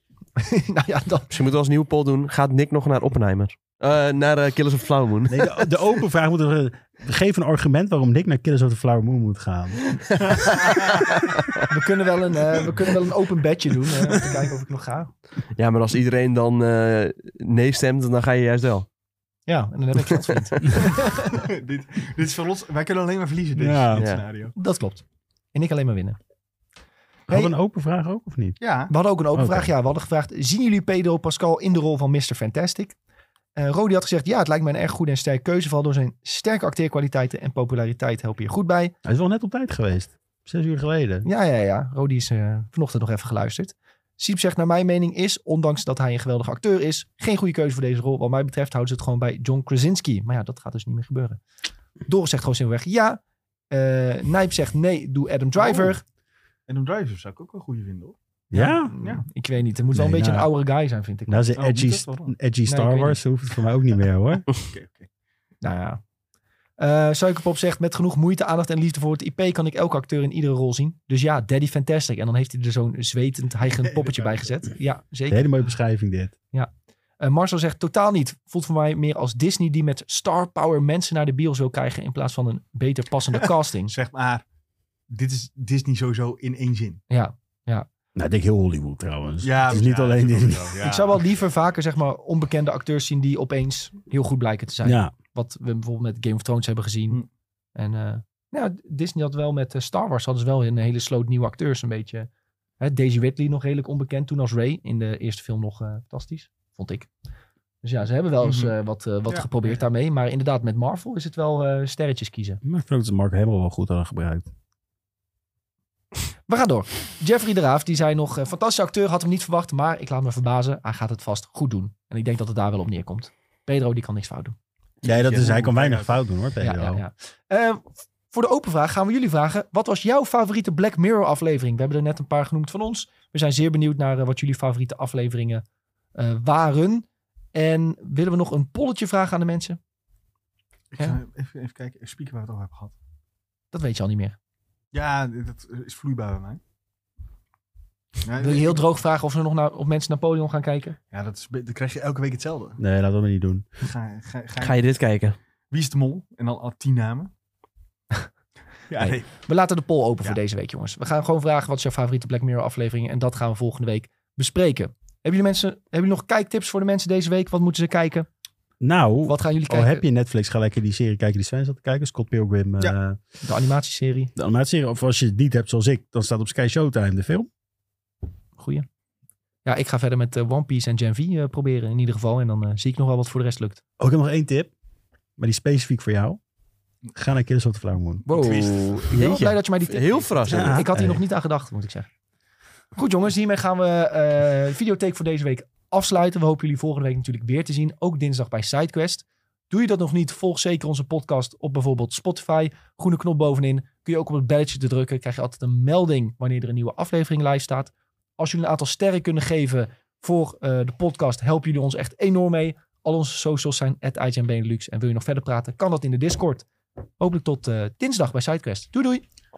nou ja, dan Misschien moeten we als nieuwe poll doen. Gaat Nick nog naar Oppenheimer? Eh, naar eh, Killers of Flower Moon. Nee, de, de open vraag moet er, eh, geef een argument waarom Nick naar Killers of the Flower Moon moet gaan. We kunnen wel een, eh, we kunnen wel een open bedje doen. eh, om te kijken of ik nog ga. Ja, maar als iedereen dan eh, nee stemt, dan ga je juist wel. Ja, en dan heb ik geld verdiend. dit, dit is voor ons, wij kunnen alleen maar verliezen dit, Ja. dit Ja. scenario. Dat klopt. En ik alleen maar winnen. Had Hey, een open vraag ook of niet? Ja, we hadden ook een open Oké. vraag. Ja, we hadden gevraagd, zien jullie Pedro Pascal in de rol van Mr. Fantastic? Eh Rodi had gezegd, ja, het lijkt me een erg goede en sterke keuze. Vooral door zijn sterke acteerkwaliteiten en populariteit helpen je goed bij. Hij is wel net op tijd geweest. Zes uur geleden. Ja, ja, ja. Rodi is eh, vanochtend nog even geluisterd. Siep zegt, naar mijn mening is, ondanks dat hij een geweldige acteur is, geen goede keuze voor deze rol. Wat mij betreft houden ze het gewoon bij John Krasinski. Maar ja, dat gaat dus niet meer gebeuren. Doris zegt gewoon simpelweg ja. Eh Nijp zegt nee, doe Oh. Adam Driver. Adam Driver zou ik ook wel een goede vinden, hoor. Ja? Ja. Hmm, Ik weet niet. Het moet wel Nee, een beetje nou- een oudere guy zijn, vind ik. Nou, ze Oh, edgy, moet dat wel dan? edgy ik Star weet Wars hoeft het voor mij ook niet meer hoor. Oké, oké. Nou ja. Eh, Suikerpop zegt, met genoeg moeite, aandacht en liefde voor het IP kan ik elke acteur in iedere rol zien. Dus ja, Daddy Fantastic. En dan heeft hij er zo'n zwetend, hijgend poppetje bij gezet. Ja, Een zeker. hele mooie beschrijving dit. Eh, Marcel zegt, totaal niet. Voelt voor mij meer als Disney die met star power mensen naar de bios wil krijgen in plaats van een beter passende casting. Zeg maar, dit is Disney sowieso in één zin. Ja. Nou, ik denk heel Hollywood trouwens. Ja, Dus het is niet alleen dit. Ik zou wel liever vaker, zeg maar, onbekende acteurs zien die opeens heel goed blijken te zijn. Ja, Wat we bijvoorbeeld met Game of Thrones hebben gezien. Hm. En eh, nou, Disney had wel met eh, Star Wars hadden ze wel een hele sloot nieuwe acteurs. Een beetje. Hè, Daisy Whitley nog redelijk onbekend toen als Ray. In de eerste film nog eh, fantastisch, vond ik. Dus ja, ze hebben wel eens Mhm. eh, wat, eh, wat Ja. geprobeerd daarmee. Maar inderdaad, met Marvel is het wel eh, sterretjes kiezen. maar ik vind ook dat Mark helemaal wel goed hadden gebruikt. We gaan door. Jeffrey de Raaf, die zei nog... eh, fantastische acteur, had hem niet verwacht. Maar ik laat me verbazen, hij gaat het vast goed doen. En ik denk dat het daar wel op neerkomt. Pedro, die kan niks fout doen. Ja, dat is, hij kan weinig Ja. fout doen hoor, Pedro. Ja, ja, ja. Eh, voor de open vraag gaan we jullie vragen: wat was jouw favoriete Black Mirror aflevering? We hebben er net een paar genoemd van ons. We zijn zeer benieuwd naar eh, wat jullie favoriete afleveringen eh, waren. En willen we nog een polletje vragen aan de mensen? Ik ga even, even kijken, spieken waar we het over hebben gehad. Dat weet je al niet meer. Ja, dat is vloeibaar bij mij. Ja, Wil je heel droog vragen of, ze nog naar, of mensen Napoleon gaan kijken? ja dat is, be- dan krijg je elke week hetzelfde. Nee, laten we dat niet doen. Ga, ga, ga, Ga je dit kijken? Wie is de mol? En dan al tien namen. ja, Nee. nee. We laten de poll open Ja. voor deze week, jongens. We gaan gewoon vragen: wat is jouw favoriete Black Mirror aflevering? En dat gaan we volgende week bespreken. Hebben jullie, mensen, hebben jullie nog kijktips voor de mensen deze week? Wat moeten ze kijken? Nou, Wat gaan jullie al kijken? heb je Netflix, ga lekker die serie kijken die Sven zat te kijken. Scott Pilgrim, eh Ja. De animatieserie. de animatieserie. Of als je het niet hebt zoals ik, dan staat op Sky Showtime de film. Goeie. Ja, ik ga verder met eh, One Piece en Gen V eh, proberen in ieder geval. En dan eh, zie ik nog wel wat voor de rest lukt. Ook Oh, ik heb nog één tip, maar die is specifiek voor jou. Ga naar Killers of the Flower Moon. Wow. Twist. Ik ben wel blij dat je mij die tip Heel geeft. verrassend. Ja. Ik had hier Hey. nog niet aan gedacht, moet ik zeggen. Goed jongens, hiermee gaan we eh, de videotheek voor deze week afsluiten. We hopen jullie volgende week natuurlijk weer te zien. Ook dinsdag bij SideQuest. Doe je dat nog niet, volg zeker onze podcast op bijvoorbeeld Spotify. Groene knop bovenin. Kun je ook op het belletje te drukken. Krijg je altijd een melding wanneer er een nieuwe aflevering live staat. Als jullie een aantal sterren kunnen geven voor eh, de podcast, helpen jullie ons echt enorm mee. Al onze socials zijn at En wil je nog verder praten, kan dat in de Discord. Hopelijk tot eh, dinsdag bij SideQuest. Doei